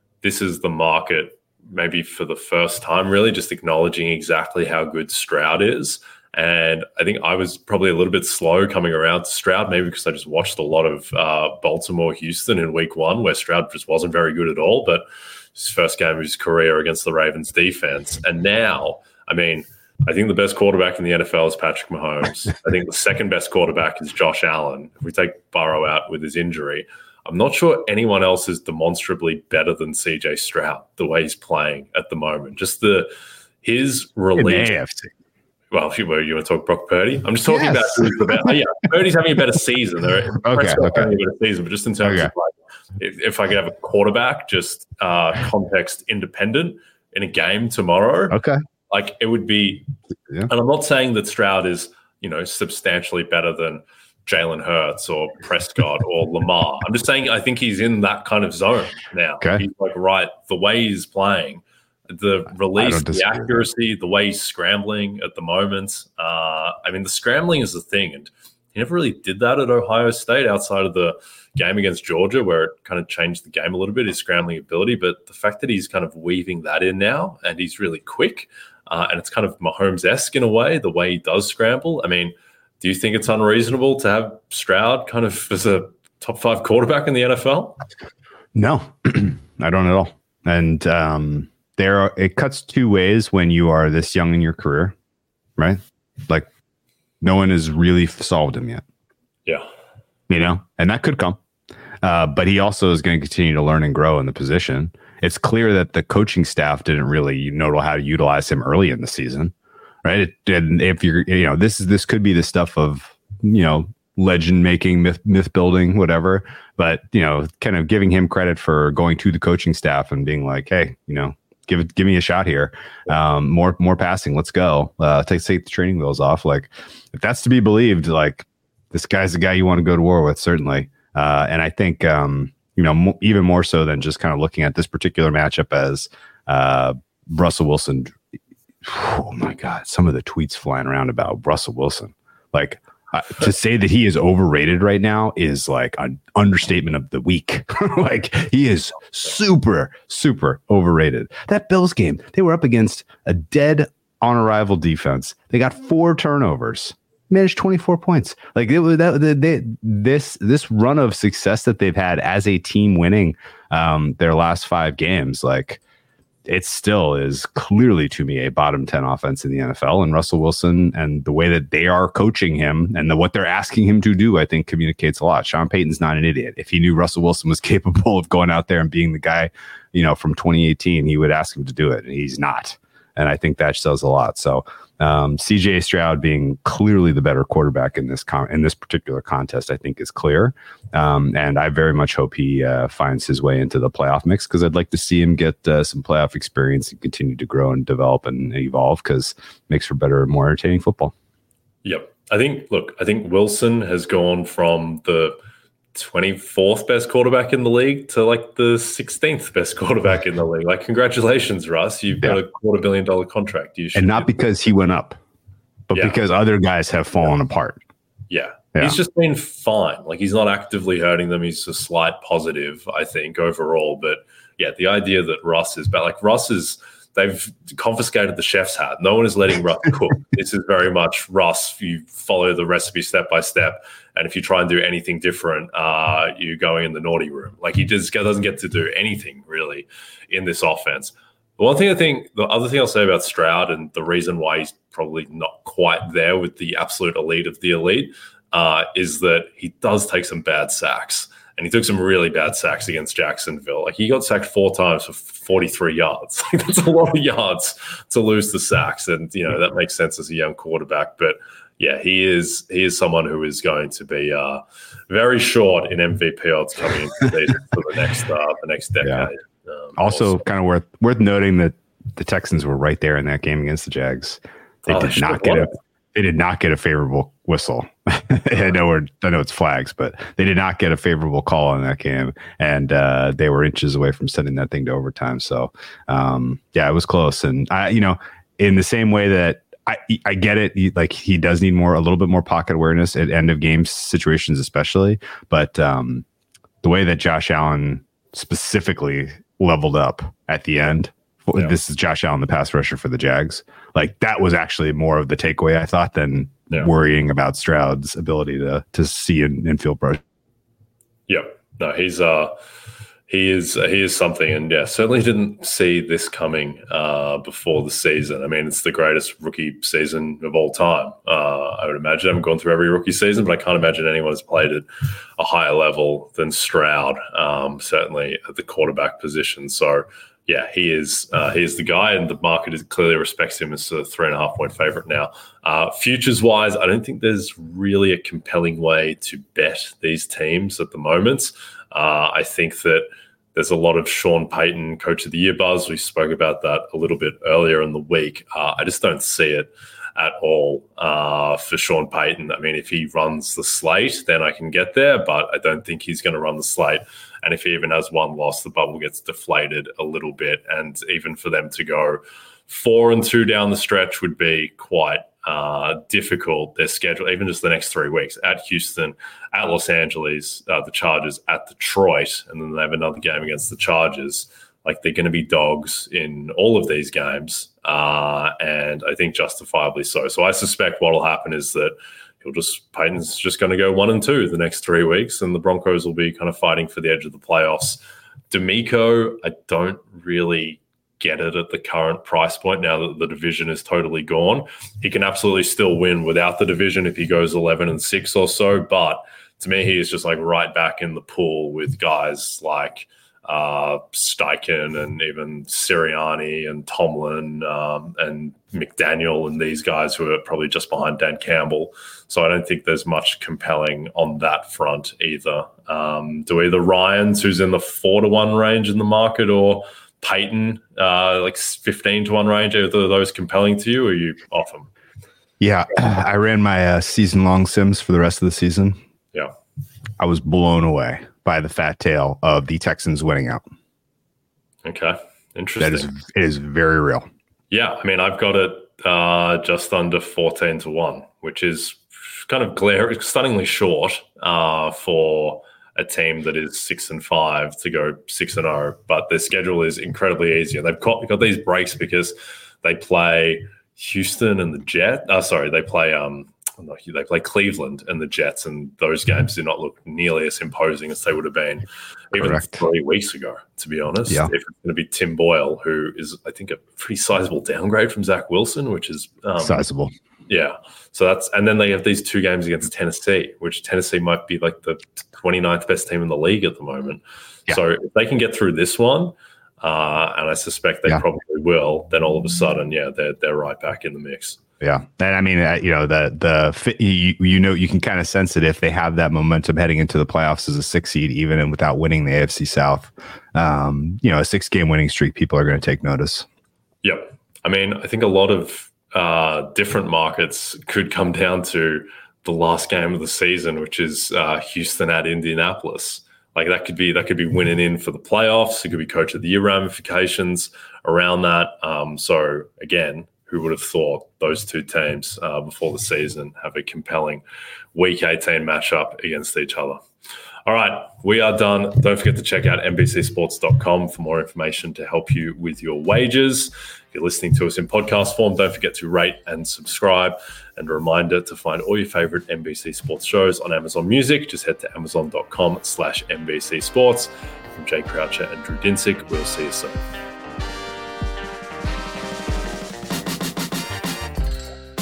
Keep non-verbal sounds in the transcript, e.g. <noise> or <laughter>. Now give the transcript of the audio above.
this is the market, maybe for the first time, really just acknowledging exactly how good Stroud is and I think I was probably a little bit slow coming around to Stroud, maybe because I just watched a lot of uh, Baltimore Houston in week one, where Stroud just wasn't very good at all. But his first game of his career against the Ravens defense. And now, I mean, I think the best quarterback in the NFL is Patrick Mahomes. <laughs> I think the second best quarterback is Josh Allen. If we take Burrow out with his injury, I'm not sure anyone else is demonstrably better than CJ Stroud the way he's playing at the moment. Just the his release well, if you were, you want to talk Brock Purdy? I'm just talking yes. about, about yeah, Purdy's having a better season. <laughs> okay, okay. having a better season, but just in terms okay. of like, if, if, I could have a quarterback, just uh, context independent in a game tomorrow, okay, like it would be. Yeah. And I'm not saying that Stroud is, you know, substantially better than Jalen Hurts or Prescott or Lamar. I'm just saying I think he's in that kind of zone now. Okay. He's like right the way he's playing the release, the accuracy, the way he's scrambling at the moment. Uh, I mean, the scrambling is the thing, and he never really did that at Ohio State outside of the game against Georgia, where it kind of changed the game a little bit, his scrambling ability. But the fact that he's kind of weaving that in now, and he's really quick, uh, and it's kind of Mahomes esque in a way, the way he does scramble. I mean, do you think it's unreasonable to have Stroud kind of as a top five quarterback in the NFL? No, <clears throat> I don't at all. And um, there are, it cuts two ways when you are this young in your career, right? Like no one has really solved him yet. Yeah. You know, and that could come. Uh, but he also is going to continue to learn and grow in the position. It's clear that the coaching staff didn't really know how to utilize him early in the season, right? It, and if you're, you know, this is this could be the stuff of, you know, legend making, myth myth building, whatever. But you know, kind of giving him credit for going to the coaching staff and being like, hey, you know, give it, give me a shot here. Um, more, more passing. Let's go. Uh, take, take the training wheels off. Like if that's to be believed, like this guy's the guy you want to go to war with, certainly. Uh, and I think, um, you know, mo- even more so than just kind of looking at this particular matchup as uh, Russell Wilson. Oh my God, some of the tweets flying around about Russell Wilson. Like uh, to <laughs> say that he is overrated right now is like an understatement of the week. <laughs> like he is super, super overrated. That Bills game, they were up against a dead on arrival defense. They got four turnovers managed 24 points. Like it was that they, this this run of success that they've had as a team winning um, their last five games, like it still is clearly to me a bottom 10 offense in the NFL. And Russell Wilson and the way that they are coaching him and the, what they're asking him to do, I think communicates a lot. Sean Payton's not an idiot. If he knew Russell Wilson was <laughs> capable of going out there and being the guy, you know, from 2018, he would ask him to do it. And he's not. And I think that says a lot. So um, CJ Stroud being clearly the better quarterback in this con- in this particular contest, I think is clear. Um, and I very much hope he uh, finds his way into the playoff mix because I'd like to see him get uh, some playoff experience and continue to grow and develop and evolve because makes for better, more entertaining football. Yep, I think. Look, I think Wilson has gone from the 24th best quarterback in the league to like the 16th best quarterback in the league. Like, congratulations, Russ. You've got a quarter billion dollar contract. You and not because he went up, but yeah. because other guys have fallen yeah. apart. Yeah. yeah. He's just been fine. Like, he's not actively hurting them. He's a slight positive, I think, overall. But yeah, the idea that Russ is bad, like, Russ is they've confiscated the chef's hat. No one is letting Russ <laughs> cook. this is very much Russ. You follow the recipe step by step, and if you try and do anything different, uh, you're going in the naughty room. Like he just doesn't get to do anything really in this offense. The one thing I think, the other thing I'll say about Stroud, and the reason why he's probably not quite there with the absolute elite of the elite, uh, is that he does take some bad sacks and he took some really bad sacks against Jacksonville. Like he got sacked four times for 43 yards. <laughs> That's a lot of yards to lose the sacks, and you know that makes sense as a young quarterback. But yeah, he is he is someone who is going to be uh, very short in MVP odds coming into the <laughs> for the next uh, the next decade. Yeah. Um, also, also, kind of worth worth noting that the Texans were right there in that game against the Jags. They oh, did not get it they did not get a favorable whistle. <laughs> I know we're, I know it's flags, but they did not get a favorable call on that game, and uh, they were inches away from sending that thing to overtime. So, um, yeah, it was close. And I, you know, in the same way that I, I get it, he, like he does need more, a little bit more pocket awareness at end of game situations, especially. But um, the way that Josh Allen specifically leveled up at the end yeah. this is Josh Allen, the pass rusher for the Jags. Like that was actually more of the takeaway I thought than yeah. worrying about Stroud's ability to to see and, and feel pressure. Yeah, no, he's uh he is he is something, and yeah, certainly didn't see this coming uh, before the season. I mean, it's the greatest rookie season of all time. Uh, I would imagine. I haven't gone through every rookie season, but I can't imagine anyone has played at a higher level than Stroud. Um, certainly at the quarterback position. So yeah, he is uh, he is the guy, and the market is clearly respects him as a three and a half point favorite now. Uh, futures wise, I don't think there's really a compelling way to bet these teams at the moment. Uh, I think that there's a lot of Sean Payton, coach of the year buzz. We spoke about that a little bit earlier in the week. Uh, I just don't see it at all uh, for Sean Payton. I mean, if he runs the slate, then I can get there, but I don't think he's going to run the slate. And if he even has one loss, the bubble gets deflated a little bit. And even for them to go four and two down the stretch would be quite uh, difficult. Their schedule, even just the next three weeks at Houston, at Los Angeles, uh, the Chargers, at Detroit, and then they have another game against the Chargers. Like they're going to be dogs in all of these games, uh, and I think justifiably so. So I suspect what will happen is that he'll just Payton's just going to go one and two the next three weeks, and the Broncos will be kind of fighting for the edge of the playoffs. DeMeco, I don't really get it at the current price point now that the division is totally gone. He can absolutely still win without the division if he goes 11 and 6 or so, but to me he is just like right back in the pool with guys like uh, Steichen and even Sirianni and Tomlin um, and McDaniel and these guys who are probably just behind Dan Campbell. So I don't think there's much compelling on that front either. Um, do either Ryans, who's in the four to one range in the market, or Payton, uh, like 15 to one range, are those compelling to you or are you off them? Yeah, I ran my uh, season long sims for the rest of the season. Yeah. I was blown away by the fat tail of the Texans winning out. Okay, interesting. That is it is very real. Yeah, I mean, I've got it uh, just under fourteen to one, which is kind of glare, stunningly short uh, for a team that is six and five to go six and zero. But their schedule is incredibly easy, and they've got, got these breaks because they play Houston and the Jet. Uh, sorry, they play um they play Cleveland and the Jets, and those games do not look nearly as imposing as they would have been even Correct. three weeks ago. To be honest, yeah. if it's going to be Tim Boyle, who is I think a pretty sizable downgrade from Zach Wilson, which is um, sizable. Yeah. So that's and then they have these two games against Tennessee, which Tennessee might be like the 29th best team in the league at the moment. Yeah. So if they can get through this one, uh, and I suspect they yeah. probably will, then all of a sudden, yeah, they're they're right back in the mix. Yeah, and I mean, uh, you know, the the you, you know you can kind of sense it if they have that momentum heading into the playoffs as a six seed, even and without winning the AFC South. Um, you know, a six game winning streak, people are going to take notice. Yep, I mean, I think a lot of uh, different markets could come down to the last game of the season, which is uh, Houston at Indianapolis. Like that could be that could be winning in for the playoffs. It could be coach of the year ramifications around that. Um, so again, who would have thought those two teams uh, before the season have a compelling Week 18 matchup against each other? All right, we are done. Don't forget to check out NBCSports.com for more information to help you with your wages. If you're listening to us in podcast form, don't forget to rate and subscribe. And a reminder to find all your favorite NBC Sports shows on Amazon Music. Just head to amazon.com slash NBC Sports. From Jay Croucher and Drew Dinsick, we'll see you soon.